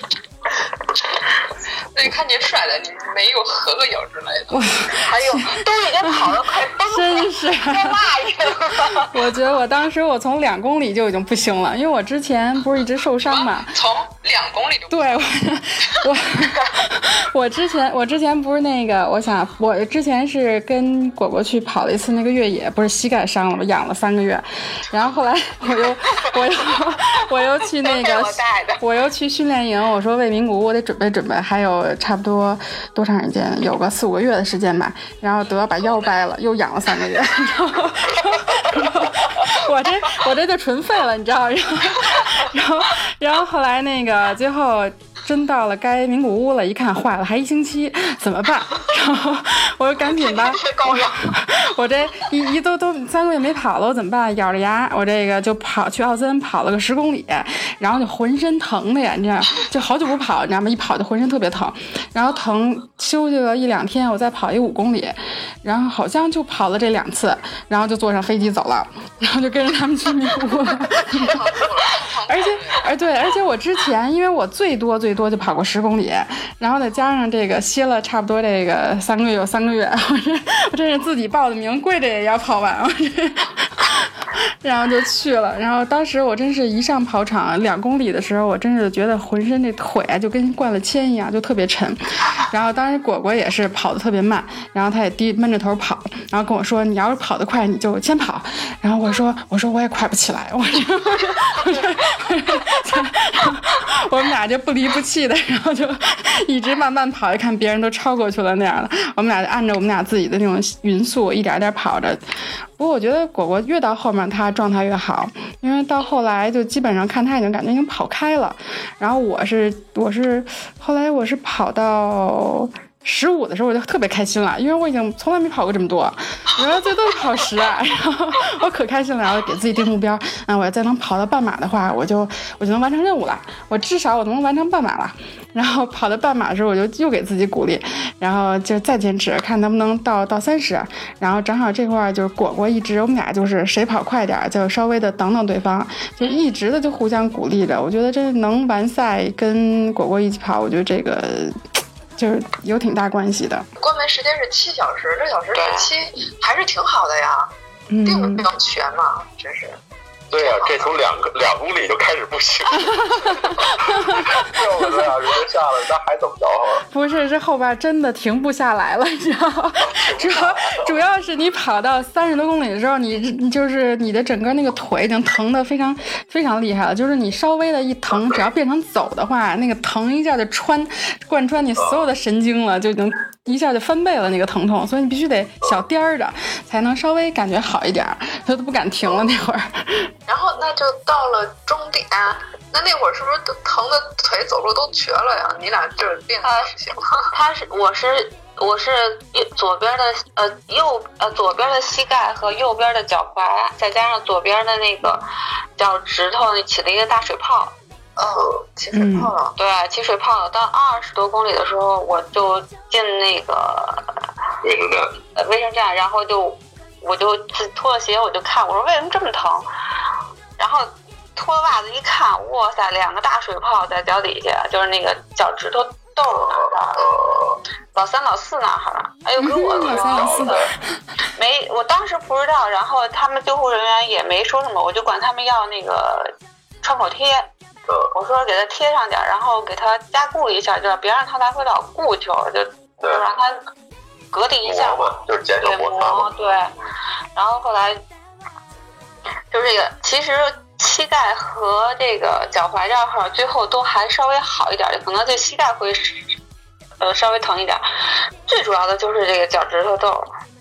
那你看你甩的，你没有合个影之类的。还有哎都已经跑得快崩哎真溃，是。都骂一个，我觉得我当时我从两公里就已经不行了，因为我之前不是一直受 伤嘛，从两公里就对我，我 我之前我之前不是那个，我想我之前是跟果果去跑了一次那个越野，不是膝盖伤了吗？养了三个月，然后后来我又我又我又去那个都被我带的我又去训练营，我说为名古屋我得准备准备，还有差不多多长时间？有个四五个月的时间吧。然后得把腰掰了，又养了三个月，然后然后我这我这就纯废了，你知道？然后然后然后后来那个最后。真到了该名古屋了，一看坏了，还一星期，怎么办？然后我就赶紧吧，高冷，我这一一都都三个月没跑了，我怎么办？咬着牙，我这个就跑去奥森跑了个十公里，然后就浑身疼的呀，你知道，就好久不跑，你知道吗？一跑就浑身特别疼，然后疼休息了一两天，我再跑一五公里，然后好像就跑了这两次，然后就坐上飞机走了，然后就跟着他们去名古屋了。而且，而对，而且我之前，因为我最多最多就跑过十公里，然后再加上这个歇了差不多这个三个月有三个月，我这我这是自己报的名，跪着也要跑完，我这。 然后就去了，然后当时我真是一上跑场两公里的时候，我真是觉得浑身这腿啊就跟灌了铅一样，就特别沉。然后当时果果也是跑得特别慢，然后他也低闷着头跑，然后跟我说：“你要是跑得快，你就先跑。”然后我说：“我说我也快不起来。”我说：“我说我说我们俩就不离不弃的，然后就一直慢慢跑，一看别人都超过去了那样的，我们俩就按照我们俩自己的那种匀速，一点点跑着。不过我觉得果果越到后面她状态越好，因为到后来就基本上看她已经感觉已经跑开了，然后我是我是后来我是跑到。十五的时候我就特别开心了，因为我已经从来没跑过这么多，然后最多跑十啊，然后我可开心了，然后给自己定目标，嗯，我要再能跑到半马的话，我就我就能完成任务了，我至少我能完成半马了。然后跑到半马的时候，我就又给自己鼓励，然后就再坚持，看能不能到到三十。啊然后正好这块儿就是果果一直我们俩就是谁跑快点儿就稍微的等等对方，就一直的就互相鼓励着。我觉得这能完赛跟果果一起跑，我觉得这个。就是有挺大关系的，关门时间是七小时，六小时十七，还是挺好的呀，并嗯没，有全嘛，真是。对呀、这从两个两公里就开始不行， 这我多小时就啊下来，那还怎么着啊？不是，这后边真的停不下来了， 你知道吗？主要主要是你跑到三十多公里的时候，你你就是你的整个那个腿已经疼得非常非常厉害了，就是你稍微的一疼，只要变成走的话，那个疼一下就穿贯穿你所有的神经了，就已经一下就翻倍了那个疼痛，所以你必须得小颠儿着才能稍微感觉好一点儿， 他都不敢停了那会儿。然后那就到了终点，那那会儿是不是都疼的腿走路都瘸了呀？你俩这练的不行，呃他是我是我是右左边的呃右呃左边的膝盖和右边的脚踝，再加上左边的那个脚趾头那起了一个大水泡，嗯，起水泡了。对，起水泡了。到二十多公里的时候，我就进那个卫生站，呃卫生站，然后就我就自脱了鞋，我就看我说为什么这么疼，然后脱了袜子一看，哇塞，两个大水泡在脚底下，就是那个脚趾头豆儿那儿，老三老四那儿了，哎呦给我 嗯老三老四疼的没，我当时不知道，然后他们救护人员也没说什么，我就管他们要那个创口贴。我说给他贴上点儿，然后给他加固一下，就是别让他来回老固球，就就对，让他隔离一下磨嘛。嘛，就是减少啊对摩擦嘛。对，然后后来就这个，其实膝盖和这个脚踝这儿最后都还稍微好一点，可能这膝盖会呃稍微疼一点，最主要的就是这个脚趾头痘，